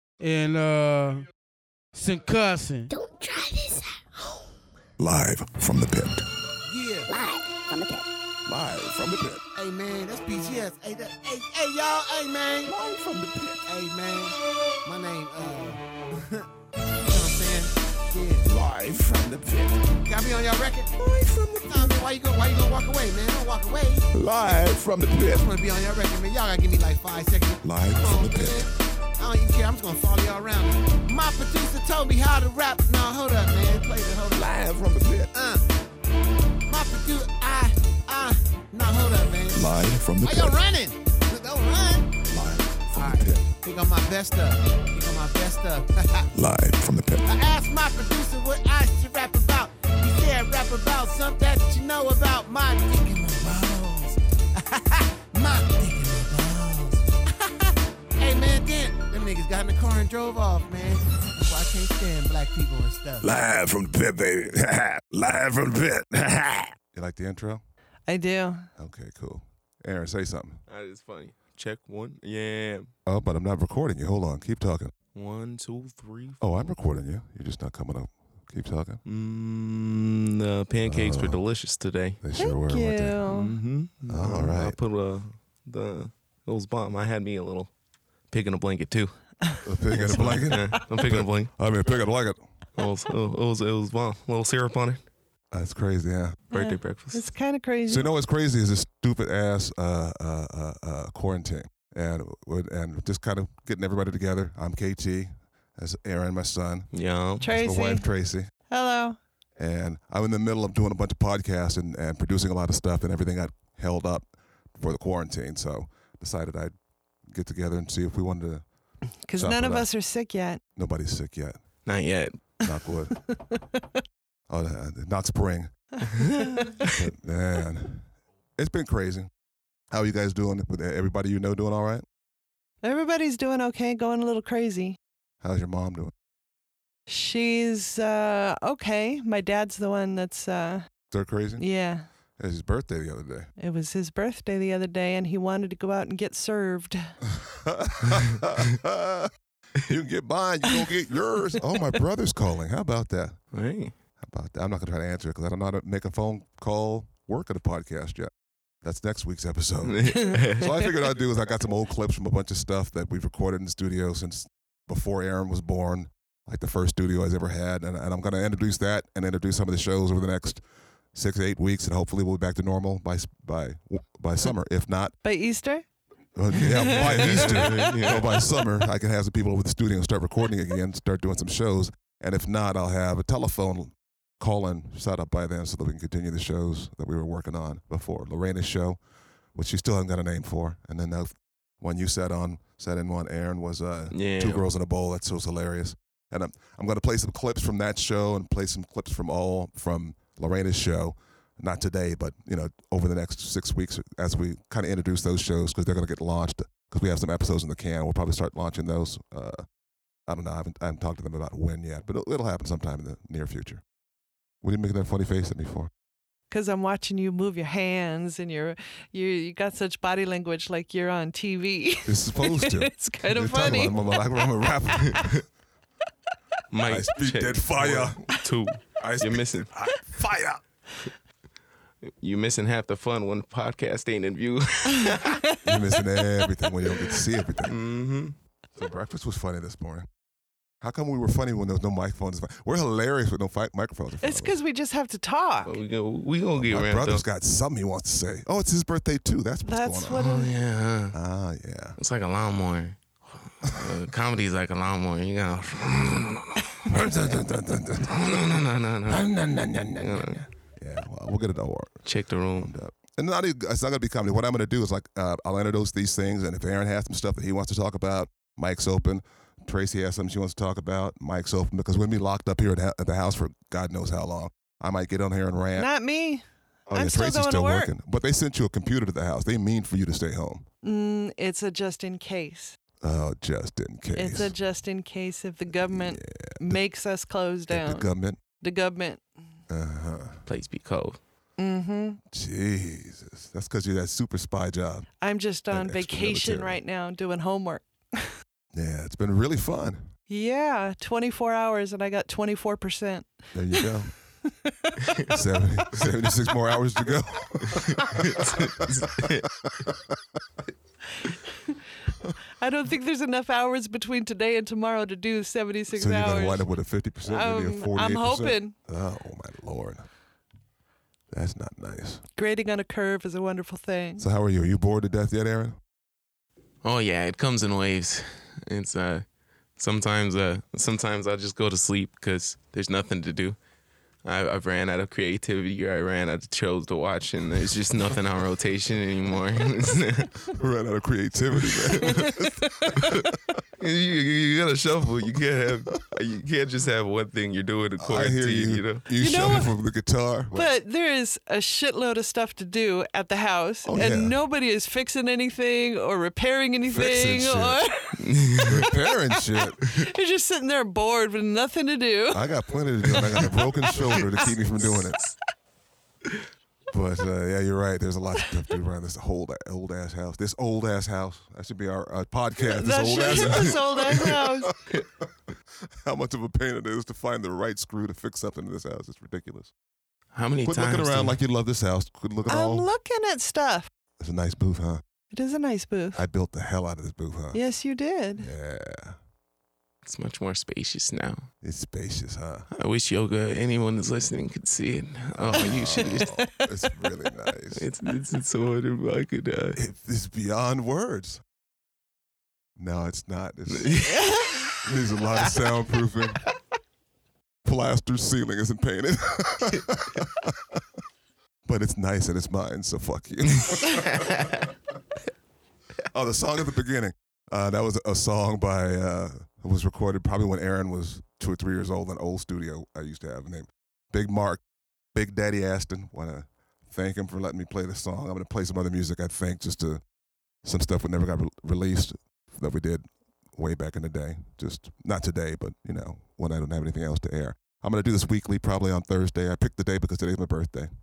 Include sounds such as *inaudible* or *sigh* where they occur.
and uh, some cussing. Don't try this at home. Live from the pit. Yeah. Live from the pit. Live from the pit. Hey man, that's BGS. Hey, that, hey, hey, y'all. Hey man. Live from the pit. Hey man. My name. Uh, *laughs* you know what I'm saying? Yeah. Live from the pit. Got me on y'all record. Boy, from the time. Why you go? Why you gonna walk away, man? Don't walk away. I Live from the pit. just wanna be on y'all record, man. Y'all gotta give me like five seconds. Live Come from on, the pit. man. I don't even care. I'm just gonna follow y'all around. My producer told me how to rap. Nah, hold up, man. Play the whole line. Live from the pit. Uh. My producer. I. I. Nah, hold up, man. Live from the Why pit. y'all running? Don't run. Live from the Alright, pit. Pick on my best up. Pick on my best up. Live from the pit. *laughs* I asked my producer what I should rap about. He said rap about something that you know about my dick and my balls. *laughs* my dick and my balls. *laughs* hey man, then them niggas got in the car and drove off, man. That's why I can't stand black people and stuff. Live from the pit, baby. *laughs* Live from the pit. *laughs* You like the intro? I do. Okay, cool. Aaron, say something. That is funny. Check one. Yeah. Oh, but I'm not recording you. Hold on. Keep talking. One, two, three. Oh, I'm recording you. You're just not coming up. Keep talking. Mmm, the pancakes Oh. were delicious today. They sure were. Thank weren't they? you. Mm-hmm. All I right. put a the those bomb. I had me a little pig in a blanket too. A pig in a *laughs* blanket. Yeah, I'm picking a blanket. I mean, a pig in a blanket. It was it was it was bomb. little syrup on it. That's crazy, yeah. Birthday It's breakfast. kind of So crazy. you know what's crazy is this stupid ass uh, uh, uh, uh, quarantine, and and just kind of getting everybody together. I'm KT, as Aaron, my son, Yeah. my Tracy. wife Tracy, Hello. and I'm in the middle of doing a bunch of podcasts and, and producing a lot of stuff, and everything got held up for the quarantine. So decided I'd get together and see if we wanted to. Because Chop none it of up. us are sick *laughs* yet. *laughs* Nobody's sick yet. Not yet. Knock wood. oh, uh, not spring. But, man, it's been crazy. How you guys doing? With everybody you know doing all right? Everybody's doing okay, going a little crazy. How's your mom doing? She's uh, okay. My dad's the one that's, uh, They're crazy. yeah. It was his birthday the other day. *laughs* It was his birthday the other day, and he wanted to go out and get served. you can get mine. You go get yours. Oh, my brother's calling. How about that? Hey. How about that? I'm not gonna try to answer it because I don't know how to make a phone call work at a podcast yet. That's next week's episode. *laughs* so I figured I'd do is I got some old clips from a bunch of stuff that we've recorded in the studio since before Aaron was born, like the first studio I've ever had, and, and I'm gonna introduce that and introduce some of the shows over the next six to eight weeks, and hopefully we'll be back to normal by s- by by summer. If not, By Easter? uh, yeah, by Easter, you know, by summer, I can have some people over at the studio and start recording again, start doing some shows. And if not, I'll have a telephone call in set up by then so that we can continue the shows that we were working on before. Lorena's show, which she still hasn't got a name for. And then that one you sat on, sat in one, Aaron, was uh, *laughs* yeah. Two Girls in a Bowl. That's so hilarious. And I'm, I'm going to play some clips from that show and play some clips from all from Lorena's show. Not today, but you know, over the next six weeks, as we kind of introduce those shows, because they're going to get launched. Because we have some episodes in the can, we'll probably start launching those. Uh, I don't know. I haven't, I haven't talked to them about when yet, but it'll, it'll happen sometime in the near future. What are you making that funny face at me for? Because I'm watching you move your hands, and you're you you got such body language like you're on TV. You're *laughs* supposed to. it's kind You're of talking funny. about- I'm, a- I'm a rapper. *laughs* Mike, I speak check that fire. one, Two. I You're speak missing. fire. You're missing half the fun when the podcast ain't in view. You're missing everything when you don't get to see everything. mm-hmm. So breakfast was funny this morning. How come we were funny when there was no microphones? We're hilarious with no fi- microphones. in front It's of us. because we just have to talk. But we go we gonna get my around brother's though. got something he wants to say. Oh, it's his birthday too. That's what's That's going what. on. Oh it- yeah. Ah, yeah. *laughs* It's like a lawnmower. Uh, comedy's like a lawnmower. You gotta. *laughs* No, no, no, no, no. yeah. Well, we'll get it over. Check the room. warmed up. And not even, it's not going to be comedy. What I'm going to do is like uh, I'll introduce these things, and if Aaron has some stuff that he wants to talk about, Mike's open. Tracy has something she wants to talk about. Mike's open because we'll be locked up here at, ha- at the house for God knows how long. I might get on here and rant. Not me. oh, I'm yeah, still Tracy's going to still work. working, but they sent you a computer to the house. They mean for you to stay home. Mm, it's a just in case. Oh, just in case. It's a just in case if the government makes us close Uh, If down. The government. the government. mm-hmm. Uh huh. Place be cold. Jesus, that's because you're that super spy job. I'm just on extra vacation military. right now doing homework. Yeah, it's been really fun. Yeah, 24 hours and I got 24%. There you *laughs* go. 70, 76 more hours *laughs* to go. I don't think there's enough hours between today and tomorrow to do 76 so you're gonna hours. wind up with a fifty percent, maybe a Um, forty-eight I'm percent. hoping. Oh my lord, that's not nice. Grading on a curve is a wonderful thing. So how are you? Are you bored to death yet, Aaron? Oh yeah, it comes in waves. It's uh sometimes uh sometimes I just go to sleep because there's nothing to do. I, I've ran out of creativity or I ran out of shows to watch and there's just nothing on rotation anymore. *laughs* Run out of creativity. Man. you, you- you gotta shuffle. You can't have you can't just have one thing you're doing in I quarantine. hear you. you know. You, You know shuffle what? from the guitar. But there is a shitload of stuff to do at the house, Oh, and yeah. nobody is fixing anything or repairing anything, shit. or repairing shit. you're just sitting there bored with nothing to do. I got plenty to do, and I got a broken shoulder to keep me from doing it. But uh, yeah, you're right. There's a lot of stuff to do around this old old ass house. This old ass house. That should be our uh, podcast. This That old shit ass hit house. this old *laughs* ass house. How much of a pain it is to find the right screw to fix something in this house. It's ridiculous. How many Quit times? looking around do- like you love this house. Quit looking I'm all. looking at stuff. it's a nice booth, huh? It is a nice booth. I built the hell out of this booth, huh? Yes, you did. Yeah. it's much more spacious now. It's spacious, huh? I wish yoga anyone that's listening could see it. Oh, you should. Just, Oh, it's really nice. it's, it's it's so wonderful. I could. Uh, It- it's beyond words. No, it's not. It's, it needs a lot of soundproofing. Plaster ceiling isn't painted. *laughs* but it's nice and it's mine, so fuck you. oh, the song at the beginning. Uh, that was a song by, uh, it was recorded probably when Aaron was two or three years old, an old studio I used to have named Big Mark, Big Daddy Aston. Want to thank him for letting me play this song. I'm going to play some other music, I think, just to some stuff that never got re- released that we did way back in the day. Just not today, but you know, when I don't have anything else to air. I'm going to do this weekly, probably on Thursday. I picked the day because today's my birthday.